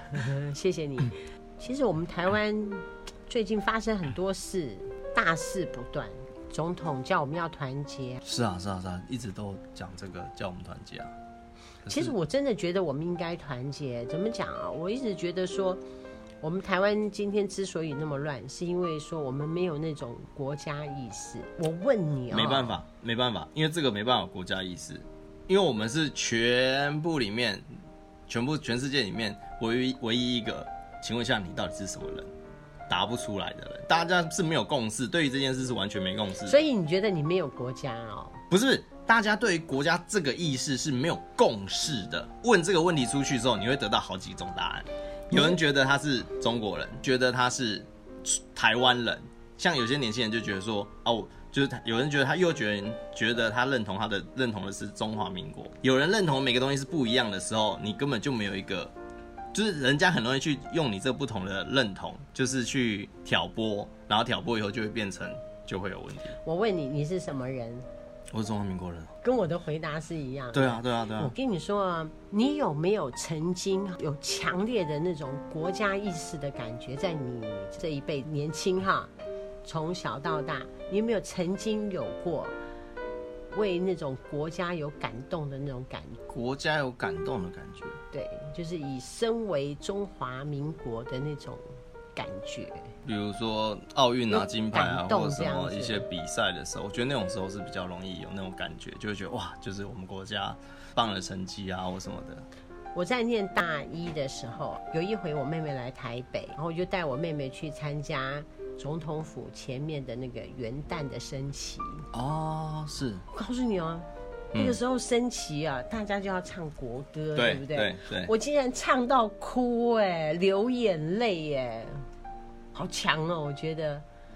嗯谢谢你。其实我们台湾最近发生很多事，大事不断。总统叫我们要团结，是啊是啊是啊，一直都讲这个叫我们团结啊。可其是实我真的觉得我们应该团结。怎么讲啊？我一直觉得说，我们台湾今天之所以那么乱，是因为说我们没有那种国家意识。我问你啊、没办，法，没办法，因为这个没办法国家意识，因为我们是全部里面，全部全世界里面唯一唯一一个，请问一下你到底是什么人？答不出来的人，大家是没有共识，对于这件事是完全没共识的。所以你觉得你没有国家哦？不是大家对于国家这个意识是没有共识的。问这个问题出去之后，你会得到好几种答案。有人觉得他是中国人，觉得他是台湾人，像有些年轻人就觉得说，哦、我就是他有人觉得他又觉得觉得他认同他的认同的是中华民国，有人认同每个东西是不一样的时候，你根本就没有一个，就是人家很容易去用你这不同的认同，就是去挑拨，然后挑拨以后就会变成就会有问题。我问你，你是什么人？我是中华民国人。跟我的回答是一样的。对啊，对啊，对啊。我跟你说啊，你有没有曾经有强烈的那种国家意识的感觉？在你这一辈年轻哈，从小到大，你有没有曾经有过为那种国家有感动的那种感觉？国家有感动的感觉，对，就是以身为中华民国的那种感觉。比如说奥运拿金牌啊有感，动或者什这样么子一些比赛的时候，我觉得那种时候是比较容易有那种感觉，就会觉得哇，就是我们国家棒的成绩啊，或什么的。我在念大一的时候，有一回我妹妹来台北，然后我就带我妹妹去参加总统府前面的那个元旦的升旗。哦，是，我告诉你哦，那个时候升旗啊，大家就要唱国歌，嗯对不对？对对我竟然唱到哭哎、流眼泪哎、好强哦！我觉得